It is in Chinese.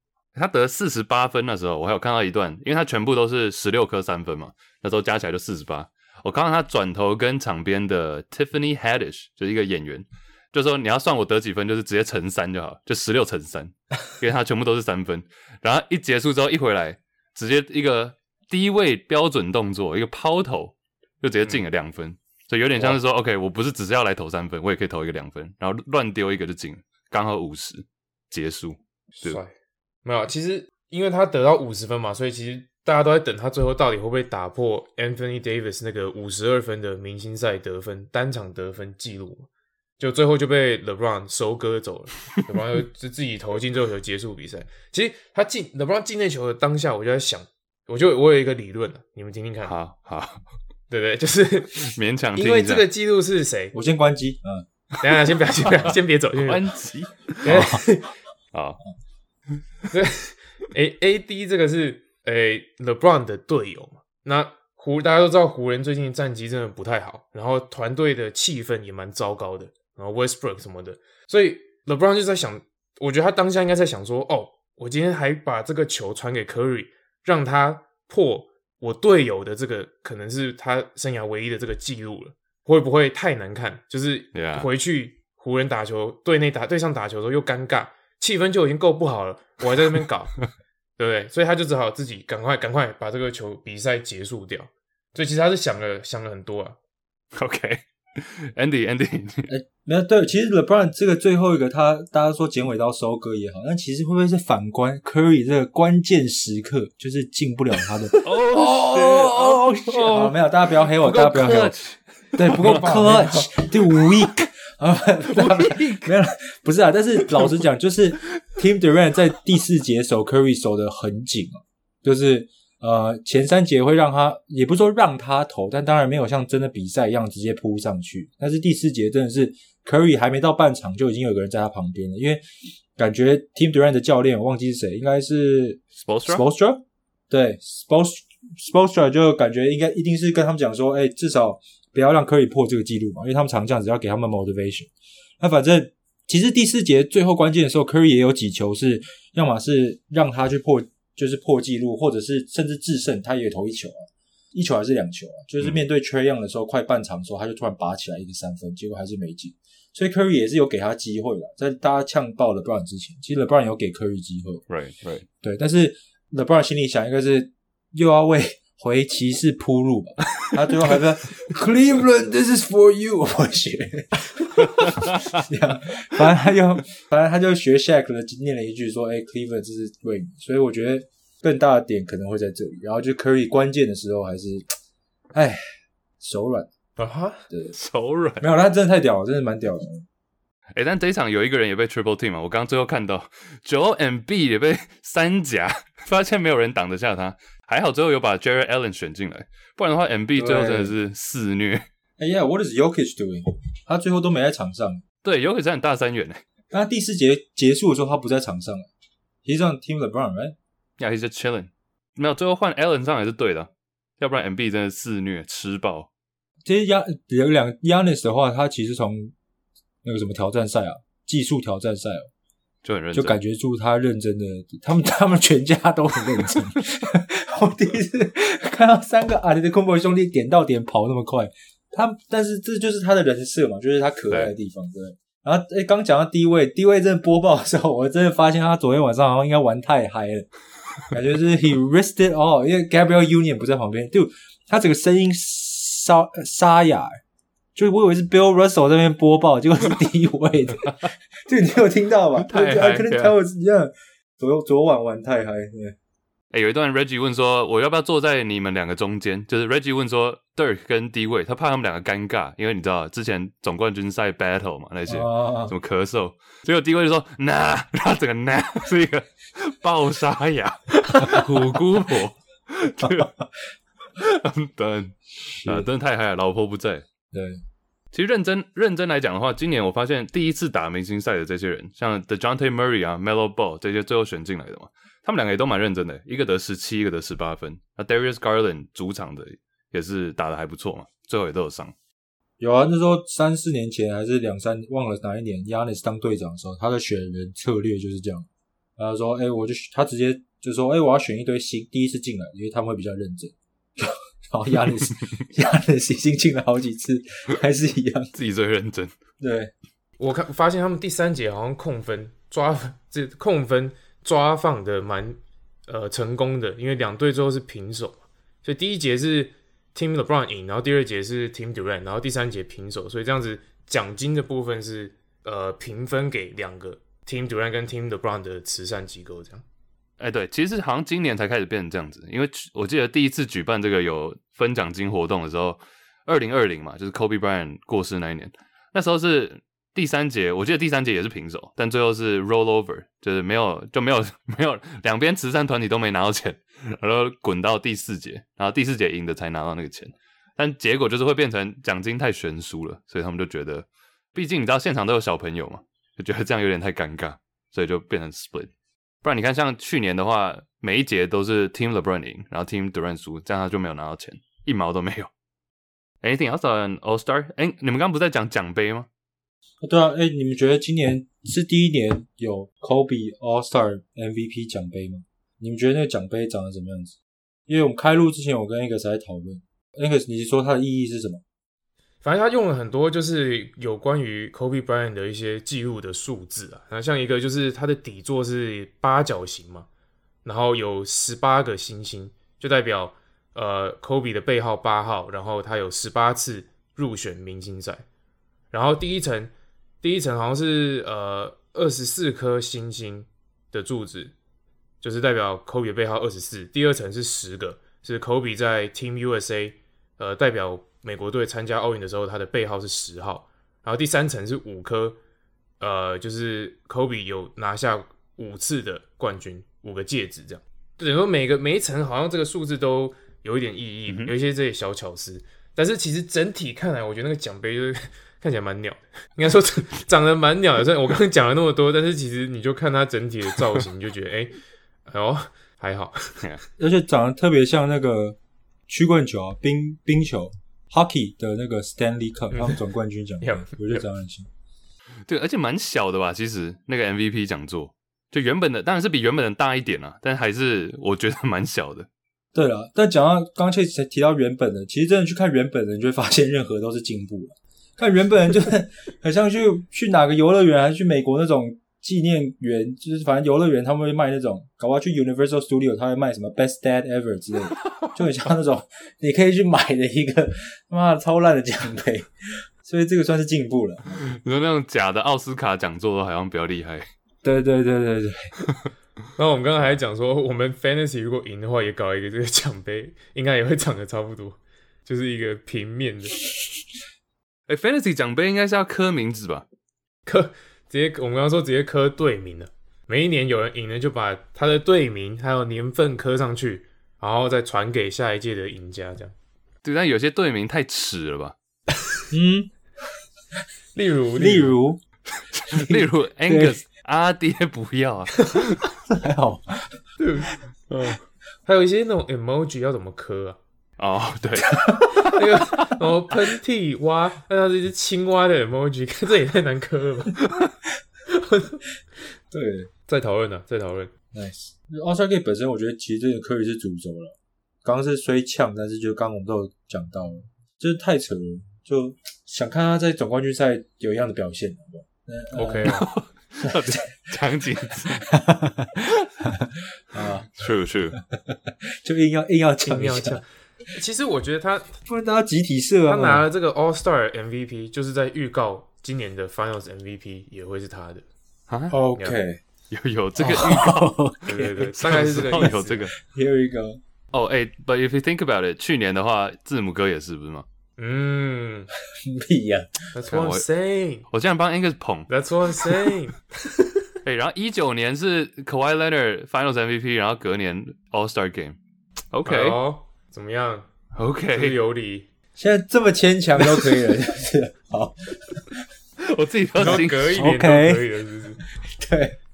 他得四十八分的时候，我还有看到一段，因为他全部都是十六颗三分嘛，那时候加起来就四十八。我看到他转头跟场边的 Tiffany Haddish 就是一个演员，就说你要算我得几分，就是直接乘三就好，就十六乘三，因为他全部都是三分。然后一结束之后一回来，直接一个低位标准动作，一个抛投就直接进了两分，所以有点像是说，OK，我不是只是要来投三分，我也可以投一个两分，然后乱丢一个就进了，刚好五十结束。对帅，没有，其实因为他得到五十分嘛，所以其实大家都在等他最后到底会不会打破 Anthony Davis 那个五十二分的明星赛得分单场得分记录嘛，就最后就被 LeBron 收割走了，LeBron 又自自己投进最后球结束比赛。其实他进 LeBron 进那球的当下，我就在想，我就我有一个理论啊，你们听听看，好好，对不对？就是勉强听因为一下这个记录是谁？我先关机，嗯，等一下先不要，先 不要，先别走，先别关走。机等一下好， A A D 这个是诶、LeBron 的队友嘛？那湖大家都知道湖人最近战绩真的不太好，然后团队的气氛也蛮糟糕的，然后 Westbrook 什么的，所以 LeBron 就在想，我觉得他当下应该在想说，哦，我今天还把这个球传给 Curry，让他破我队友的这个可能是他生涯唯一的这个记录了，会不会太难看？就是 Yeah 回去湖人打球，队内打对上打球的时候又尴尬，气氛就已经够不好了，我还在那边搞，对不对？所以他就只好自己赶快赶快把这个球比赛结束掉。所以其实他是想了想了很多啊， ，OK，Andy Andy，没有对，其实 LeBron 这个最后一个他，大家说剪尾刀收割也好，但其实会不会是反观 Curry 这个关键时刻就是进不了他的？哦好，哦没有，大家不要黑我，不够大家不要黑我，对，不够 clutch，对，weak 啊，大家不没有啦，不是啊，但是老实讲，就是 Team Durant 在第四节守 Curry 守的很紧哦，就是呃前三节会让他，也不是说让他投，但当然没有像真的比赛一样直接扑上去，但是第四节真的是 Curry 还没到半场就已经有个人在他旁边了，因为感觉 Team Durant 的教练我忘记是谁，应该是 s p o s t r a Spostra，对 Spos Spostra 就感觉应该一定是跟他们讲说，哎、至少不要让科里破这个记录嘛，因为他们常这样子要给他们 motivation。那反正其实第四节最后关键的时候，Curry 也有几球是，要么是让他去破，就是破纪录，或者是甚至制胜，他也投一球啊，一球还是两球啊，就是面对 Trey Young 的时候，快半场的时候，他就突然拔起来一个三分，结果还是没进。所以 Curry 也是有给他机会的，在大家呛爆 LeBron 之前，其实 LeBron 有给 Curry 机会， right right，对，但是 LeBron 心里想，应该是又要为回骑士铺路吧。他最后还说：“Cleveland，this is for you。”我 学，这样，反正他就反正他就学 Shaq 的念了一句说：“哎、c l e v e l a n d 这是为你。”所以我觉得更大的点可能会在这里。然后就 Curry 关键的时候还是，哎，手软。啊哈，手软。没有，他真的太屌了，真的蛮屌的。哎、但这一场有一个人也被 triple team 嘛，我刚刚最后看到 Joel and B 也被三夹，发现没有人挡得下他，还好最后有把 Jared Allen 选进来，不然的话 M B 最后真的是肆虐。哎呀，What is Jokic doing？他最后都没在场上。对，有可是很大三元呢。那第四节结束的时候，他不在场上了。He's on Team LeBron，right？ Yeah, he's just chilling。没有，最后换 Allen 上也是对的啊，要不然 M B 真的肆虐吃爆。其实亚有两 Yanis 的话，他其实从那个什么挑战赛啊，技术挑战赛哦、就很认就真，感觉出他认真的，他们 他们全家都很认真。 我第一次看到三个阿迪的空博兄弟点到点跑那么快，他但是这就是他的人设嘛，就是他可爱的地方，对。然后诶，刚讲到低位，低位真的播报的时候，我真的发现他昨天晚上好像应该玩太嗨了， 感觉就是 he risked it all，因为 Gabriel Union 不在旁边，就他整个声音沙沙哑，就我以为是 Bill Russell 在那边播报，结果是低位的， 就你有听到吧？太嗨 I couldn't 对啊 tell it's 一样。昨昨晚玩太嗨，对。哎、有一段 Reggie 问说，我要不要坐在你们两个中间？就是 Reggie 问说，Dirk 跟 D 位，他怕他们两个尴尬，因为你知道之前总冠军赛 battle 嘛那些，啊什么咳嗽，结果 D 位就说 nah，然 后整个 nah 是一个 爆沙哑虎姑婆，对 吧？等啊，真的太嗨了，老婆不在。对，其实认真认真来讲的话，今年我发现第一次打明星赛的这些人，像 The Jonte Murray 啊、Melo Ball 这些最后选进来的嘛，他们两个也都蛮认真的，一个得十七，一个得十八分。那 Darius Garland 主场的也是打的还不错嘛，最后也都有上。有啊，那时候三四年前还是两三，忘了哪一年，Yanis 当队长的时候，他的选人策略就是这样。他说：“哎、我就他直接就说，哎、我要选一堆新第一次进来，因为他们会比较认真。” 然后 Yanis Yanis 已经进了好几次，还是一样。自己最认真，对，我看发现他们第三节好像控分抓这控分抓放的蛮呃成功的，因为两队最后是平手嘛，所以第一节是 Team LeBron 赢，然后第二节是 Team Durant，然后第三节平手，所以这样子奖金的部分是呃平分给两个 Team Durant 跟 Team LeBron 的慈善机构这样。哎，对，其实好像今年才开始变成这样子，因为去我记得第一次举办这个有分奖金活动的时候，二零二零嘛，就是 Kobe Bryant 过世那一年，那时候是第三节，我记得第三节也是平手，但最后是 roll over，就是没有就没有 没有两边慈善团体都没拿到钱，然后滚到第四节，然后第四节赢的才拿到那个钱，但结果就是会变成奖金太悬殊了，所以他们就觉得，毕竟你知道现场都有小朋友嘛，就觉得这样有点太尴尬，所以就变成 split。不然你看，像去年的话，每一节都是 Team LeBron 赢，然后 Team Durant 输，这样他就没有拿到钱，一毛都没有。Anything else on All Star？哎、你们刚刚不是在讲奖杯吗？对啊，哎，你们觉得今年是第一年有 Kobe All Star MVP 奖杯吗？你们觉得那个奖杯长得怎么样子？因为我们开录之前，我跟 Alex 在讨论，Alex，你说它的意义是什么？反正他用了很多就是有关于 Kobe Bryant 的一些记录的数字啊，然后像一个就是它的底座是八角形嘛，然后有十八个星星，就代表呃 Kobe 的背号八号，然后他有十八次入选明星赛，然后第一层第一层好像是呃二十四颗星星的柱子，就是代表 Kobe 的背号二十四，第二层是十个，是 Kobe 在 Team USA 呃代表美国队参加奥运的时候，他的背号是十号。然后第三层是五颗，呃，就是科比有拿下五次的冠军，五个戒指这样。就等于说每个每一层好像这个数字都有一点意义，有一些这些小巧思。但是其实整体看来，我觉得那个奖杯就是 看起来蛮鸟的， 应该说长得蛮鸟的。虽然我刚刚讲了那么多，但是其实你就看它整体的造型，你就觉得哎、哎呦还好。 而且长得特别像那个曲棍球、啊、冰冰球、hockey 的那个 Stanley Cup，他们总冠军奖杯 Yep，我觉得长得很像。对，而且蛮小的吧？其实那个 MVP 讲座，就原本的当然是比原本的大一点啦、但还是我觉得蛮小的。 对了，但讲到刚才提到原本的，其实真的去看原本的，你就会发现任何都是进步了。看原本的就是 很像去去哪个游乐园，还是去美国那种纪念园，就是反正游乐园他们会卖那种，搞不好去 Universal Studio 他会卖什么 Best Dad Ever 之类的，就很像那种你可以去买的一个妈的超烂的奖杯，所以这个算是进步了。你说那种假的奥斯卡讲座都好像比较厉害。 对对对对对，然后我们刚刚还讲说，我们 fantasy 如果赢的话，也搞一个这个奖杯，应该也会长得差不多， 就是一个平面的。哎、f a n t a s y 奖杯应该是要刻名字吧？直接我们刚刚说直接刻队名了，每一年有人赢了就把他的队名还有年份刻上去，然后再传给下一届的赢家这样。对，但有些队名太耻了吧？嗯，例如，例 如例如 Angus 阿爹不要啊，还好，还有一些那种 emoji 要怎么刻啊？哦，对， 那个什么喷嚏蛙，那它是一只青蛙的 emoji，这 也太难刻了吧？对再讨论呢，再讨论。 Nice。奥赛 K 本身，我觉得其实这个科里是主轴了。刚刚是虽呛，但是就刚我们都有讲到了，就是太扯了，就想看他在总冠军赛有一样的表现，好不好？ OK 啊，到底讲几次啊， ？True True，就硬要硬要嗯呛硬一要下讲，。其实我觉得他不然大家集体射他啊！拿了这个 All Star MVP，就是在预告今年的 Finals MVP 也会是他的。啊， OK，有有这个预告，对对 对，哦大概是这个意思。有这个。 here we go。哦，哎，But if you think about it，去年的话，字母哥也是不是吗？嗯屁呀、 ，That's what 看 I'm 我 saying. 我竟然帮 Angus 捧， That's what I'm saying. 哎，然后一九年是 Kawhi Leonard Finals MVP，然后隔年 All Star Game。哎 OK 呦怎么样？是不是 OK，有理。现在这么牵强都可 以了，是不是？好，我自己都然后心隔一嗯年都可以了，是不是？对，